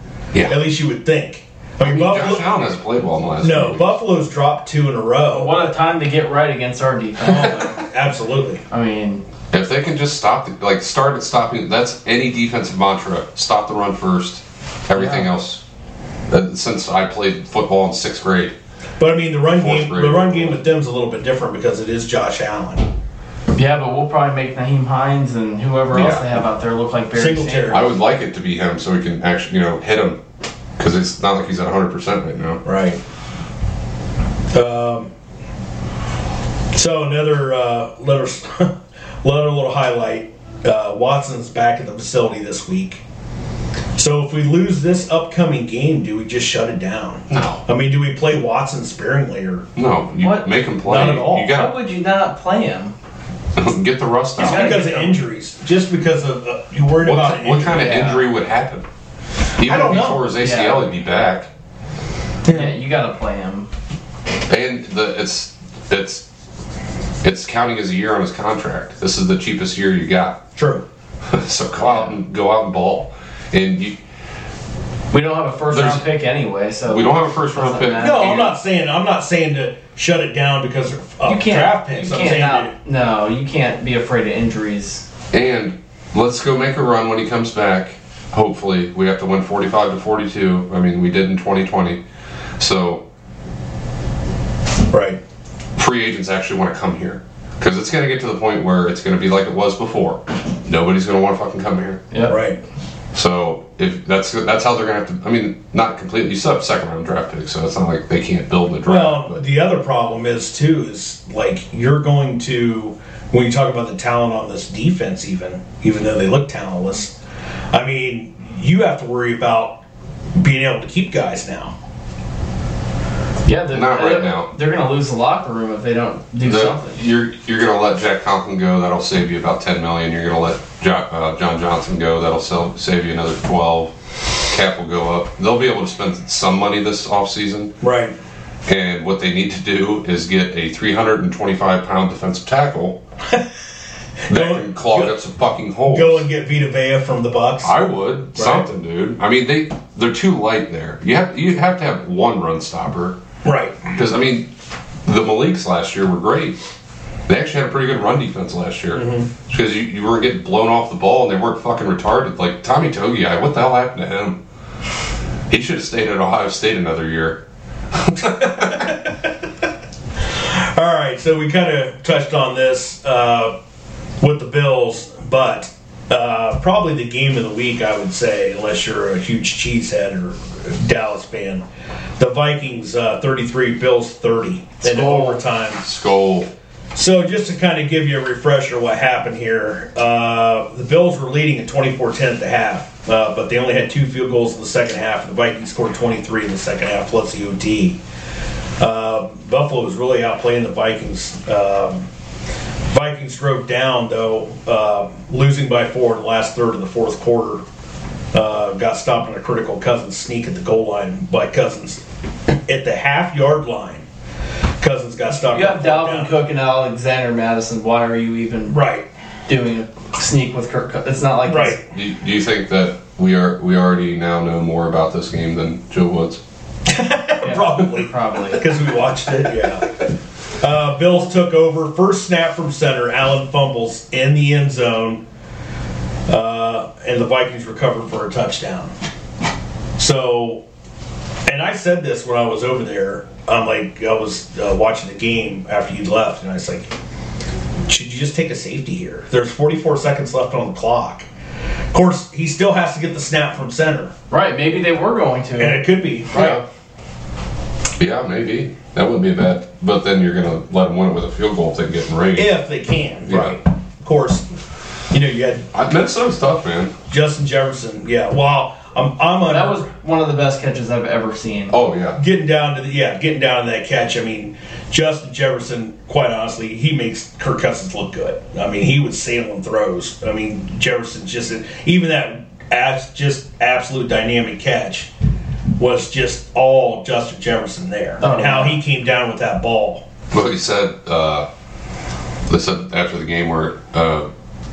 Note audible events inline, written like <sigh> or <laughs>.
At yeah. least you would think. I mean, Josh Buffalo, Allen has played well in the last. no, week. Buffalo's dropped two in a row. what a time to get right against our defense. <laughs> though. Absolutely. I mean, If they can just stop, the, like, start at stopping, that's any defensive mantra. Stop the run first. Everything Yeah. else. Uh, since I played football in sixth grade, But I mean, the run Fourth game, grade. the run game with them's a little bit different because it is Josh Allen. yeah, but we'll probably make Naheem Hines and whoever else Yeah. they have out there look like Barry Singletary. Sanders. I would like it to be him so we can actually, you know, hit him. Because it's not like he's at 100% right now. Right. Um. So another uh, <laughs> another another little highlight. Uh, Watson's back at the facility this week. So if we lose this upcoming game, do we just shut it down? No. I mean, do we play Watson sparingly or? No, you What? make him play. Not at all. You Why gotta <laughs> would you not play him? get the rust Just out. because of injuries, just because of uh, you worried about What, an what kind of Yeah. injury would happen? Even I don't if know. he tore his ACL, Yeah. he'd be back. Yeah, you gotta play him. And the it's it's it's counting as a year on his contract. This is the cheapest year you got. <laughs> True. so go out and go out and ball. And you, We don't have a first round There's- pick anyway, so we don't have a first round pick. Doesn't No, I'm not saying I'm not saying to shut it down because of You can't draft picks. You I'm can't saying to- not, no, you can't be afraid of injuries. And let's go make a run when he comes back. Hopefully, we have to win 45 to 42. I mean, we did in 2020. So Right. free agents actually want to come here. Because it's going to get to the point where it's going to be like it was before. Nobody's going to want to fucking come here. Yep. Right. So if that's that's how they're going to have to. I mean, not completely. You still have second round draft picks, so it's not like they can't build a draft. Well, but- the other problem is too is like you're going to when you talk about the talent on this defense, even even though they look talentless. I mean, you have to worry about being able to keep guys now. Yeah, they're, Not right they're- now. They're gonna lose the locker room if they don't do The- something. you're you're gonna let Jack Conklin go. That'll save you about ten million. You're gonna let jo- uh, John Johnson go. That'll sell, save you another twelve. Cap will go up. They'll be able to spend some money this offseason. Right. And what they need to do is get a 325 pound <laughs> defensive tackle that Go- can clog go- up some fucking holes. Go and get Vita Vea from the Bucks. I would something, dude. I mean, they they're too light there. You have you have to have one run stopper. right. Because I mean, the Malik's last year were great. They actually had a pretty good run defense last year because Mm-hmm. you, you weren't getting blown off the ball and they weren't fucking retarded. Like Tommy Togi, what the hell happened to him? He should have stayed at Ohio State another year. All right, so we kind of touched on this uh, with the Bills, but uh, probably the game of the week, I would say, unless you're a huge cheesehead or Dallas fan, the Vikings uh, 33, Bills 30 in Skull. overtime. Skull. So just to kind of give you a refresher what happened here, uh, the Bills were leading at 24-10 at the half, uh, but they only had two field goals in the second half. The Vikings scored 23 in the second half plus the OT. Uh, Buffalo was really outplaying the Vikings. Um, Vikings drove down though, uh, losing by four in the last third of the fourth quarter. Uh, got stopped on a critical Cousins sneak at the goal line by Cousins at the half yard line. Cousins got stopped. You on have fourth Dalvin down. Cook and Alexander Madison. Why are you even Right. doing a sneak with Kirk? Cous- It's not like it's- Right. <laughs> Do, do you think that we are we already now know more about this game than Joe Woods? yeah, Probably. probably. Because we watched it, yeah. Uh, Bills took over. First snap from center. Allen fumbles in the end zone. Uh, and the Vikings recovered for a touchdown. So, and I said this when I was over there. I'm like, I was uh, watching the game after you left, and I was like, should you just take a safety here? There's 44 seconds left on the clock. Of course, he still has to get the snap from center. Right. Maybe they were going to. And it could be. Right. Yeah, maybe that wouldn't be bad. But then you're gonna let them win it with a field goal if they get in range. if they can. Yeah. Right. Of course, you know you had I, Minnesota's tough, man. Justin Jefferson. Yeah. Well, I'm I'm on That was one of the best catches I've ever seen. Oh yeah, getting down to the yeah getting down to that catch. I mean, Justin Jefferson. Quite honestly, he makes Kirk Cousins look good. I mean, he was sailing throws. I mean, Jefferson just even that abs, just absolute dynamic catch was just all Justin Jefferson there. Oh, and how yeah. he came down with that ball. Well, he said, uh, they said after the game where uh,